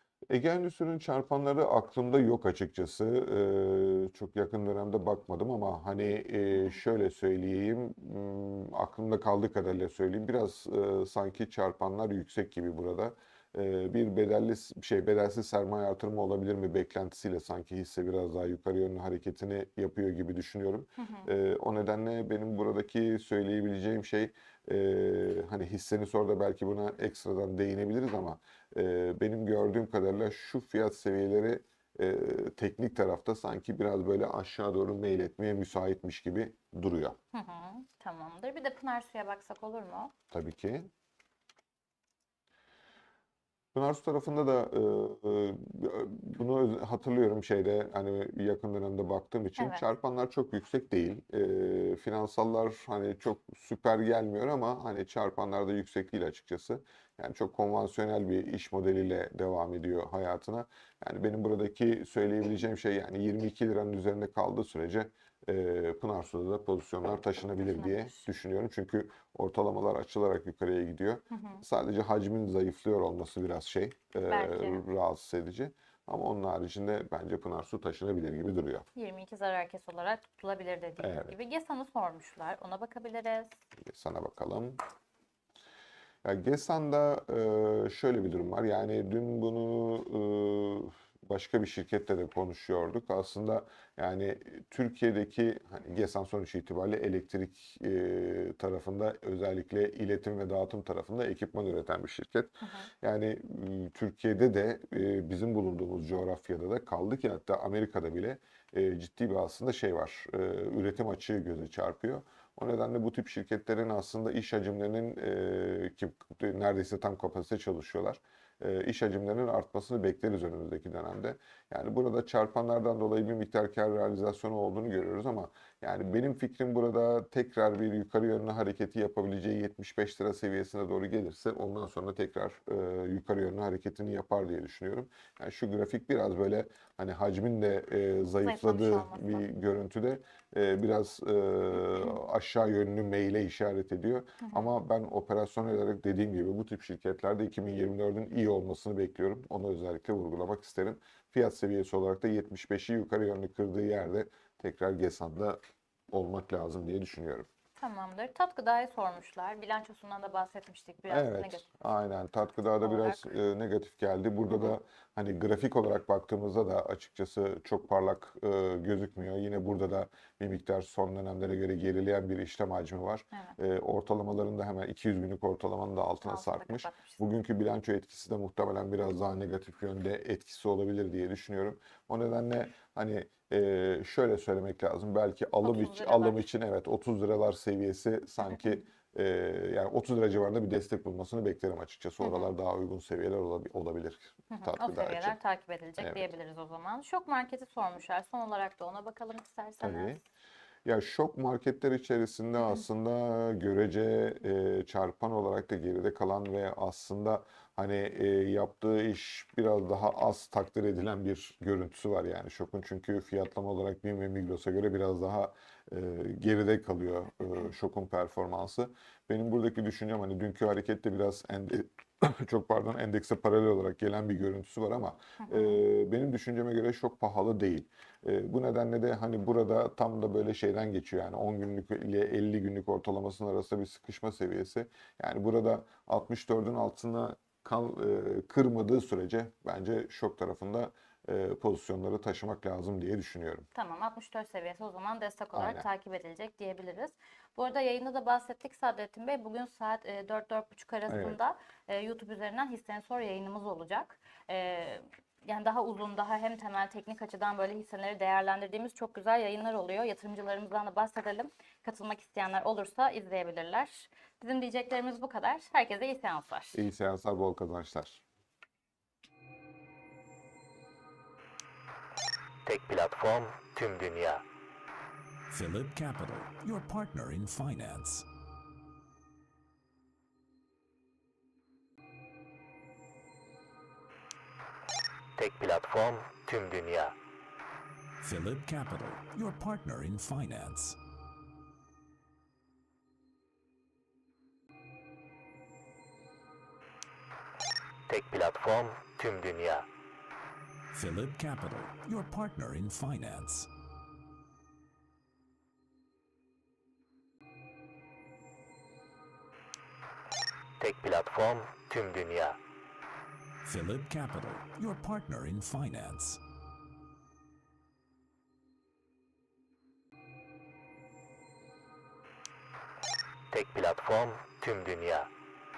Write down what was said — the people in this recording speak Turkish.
Ege Endüstri'nin çarpanları aklımda yok açıkçası. Ee, çok yakın dönemde bakmadım ama hani e, şöyle söyleyeyim, hmm, aklımda kaldığı kadarıyla söyleyeyim. Biraz e, sanki çarpanlar yüksek gibi burada. Ee, bir bedelli şey bedelsiz sermaye artırımı olabilir mi beklentisiyle sanki hisse biraz daha yukarı yönlü hareketini yapıyor gibi düşünüyorum. Hı hı. Ee, o nedenle benim buradaki söyleyebileceğim şey e, hani hissenin sonra da belki buna ekstradan değinebiliriz ama e, benim gördüğüm kadarıyla şu fiyat seviyeleri e, teknik tarafta sanki biraz böyle aşağı doğru meyletmeye müsaitmiş gibi duruyor. Hı hı. Tamamdır. Bir de Pınar Su'ya baksak olur mu? Tabii ki. Pınarsu tarafında da e, e, bunu hatırlıyorum şeyde hani yakın dönemde baktığım için Evet. çarpanlar çok yüksek değil. E, finansallar hani çok süper gelmiyor ama hani çarpanlar da yüksek değil açıkçası. Yani çok konvansiyonel bir iş modeliyle devam ediyor hayatına. Yani benim buradaki söyleyebileceğim şey yani 22 liranın üzerinde kaldığı sürece e, Pınarsu'da da pozisyonlar taşınabilir diye düşünüyorum. Çünkü ortalamalar açılarak yukarıya gidiyor. Hı hı. Sadece hacmin zayıflıyor olması biraz şey e, Belki. rahatsız edici. Ama onun haricinde bence Pınar Su taşınabilir gibi duruyor. 22 zarar kes olarak tutulabilir dediğiniz Evet. gibi. GESAN'ı sormuşlar. Ona bakabiliriz. Sana bakalım. Ya Gesan'da e, şöyle bir durum var. Yani dün bunu e, başka bir şirkette de konuşuyorduk. Aslında yani Türkiye'deki hani Gesan sonuç itibariyle elektrik e, tarafında özellikle iletim ve dağıtım tarafında ekipman üreten bir şirket. Hı hı. Yani m, Türkiye'de de e, bizim bulunduğumuz coğrafyada da kaldı ki hatta Amerika'da bile e, ciddi bir aslında şey var. E, üretim açığı göze çarpıyor. O nedenle bu tip şirketlerin aslında iş hacimlerinin e, ki neredeyse tam kapasite çalışıyorlar. E, iş hacimlerinin artmasını bekleriz önümüzdeki dönemde. Yani burada çarpanlardan dolayı bir miktar kar realizasyonu olduğunu görüyoruz ama yani benim fikrim burada tekrar bir yukarı yönlü hareketi yapabileceği 75 lira seviyesine doğru gelirse ondan sonra tekrar e, yukarı yönlü hareketini yapar diye düşünüyorum. Yani şu grafik biraz böyle hani hacmin de e, zayıfladığı bir görüntüde e, biraz e, aşağı yönlü meyle işaret ediyor. Ama ben operasyon olarak dediğim gibi bu tip şirketlerde 2024'ün iyi olmasını bekliyorum. Onu özellikle vurgulamak isterim. Fiyat seviyesi olarak da 75'i yukarı yönlü kırdığı yerde tekrar Gesan'da olmak lazım diye düşünüyorum. Tamamdır. Tat gıdayı sormuşlar. Bilançosundan da bahsetmiştik. Biraz Evet, negatif. aynen. Tat gıdada biraz e, negatif geldi. Burada da hani grafik olarak baktığımızda da açıkçası çok parlak e, gözükmüyor. Yine burada da bir miktar son dönemlere göre gerileyen bir işlem hacmi var. Evet. E, ortalamaların da hemen 200 günlük ortalamanın da altına Altında sarkmış. Bugünkü bilanço etkisi de muhtemelen biraz daha negatif yönde etkisi olabilir diye düşünüyorum. O nedenle hani e, şöyle söylemek lazım. Belki alım 30 için, alım için evet 30 liralar seviyesi sanki e, yani 30 lira civarında bir destek bulmasını beklerim açıkçası. Hı hı. Oralar daha uygun seviyeler olabi- olabilir Hı O için. seviyeler takip edilecek Evet. diyebiliriz o zaman. Şok marketi sormuşlar. Son olarak da ona bakalım isterseniz. Tabii. Ya şok marketler içerisinde aslında görece e, çarpan olarak da geride kalan ve aslında hani e, yaptığı iş biraz daha az takdir edilen bir görüntüsü var yani şokun çünkü fiyatlama olarak BİM ve Migros'a göre biraz daha e, geride kalıyor e, şokun performansı. Benim buradaki düşüncem hani dünkü harekette biraz ende çok pardon endekse paralel olarak gelen bir görüntüsü var ama e, benim düşünceme göre şok pahalı değil. E, bu nedenle de hani burada tam da böyle şeyden geçiyor yani 10 günlük ile 50 günlük ortalamasının arasında bir sıkışma seviyesi. Yani burada 64'ün altına e, kırmadığı sürece bence şok tarafında e, pozisyonları taşımak lazım diye düşünüyorum. Tamam 64 seviyesi o zaman destek olarak Aynen. takip edilecek diyebiliriz. Bu arada yayında da bahsettik Sadrettin Bey bugün saat e, 4-4.30 arasında evet. YouTube üzerinden hisseni sor yayınımız olacak. Yani daha uzun, daha hem temel teknik açıdan böyle hisseleri değerlendirdiğimiz çok güzel yayınlar oluyor. Yatırımcılarımızdan da bahsedelim. Katılmak isteyenler olursa izleyebilirler. Bizim diyeceklerimiz bu kadar. Herkese iyi seanslar. İyi seanslar, bol kazançlar. Tek platform, tüm dünya. Philip Capital, your partner in finance. Tek platform, tüm dünya. Philip Capital, your partner in finance. Tek platform, tüm dünya. Philip Capital, your partner in finance. Tek platform, tüm dünya. Philip Capital, your partner in finance. Tek platform, tüm dünya.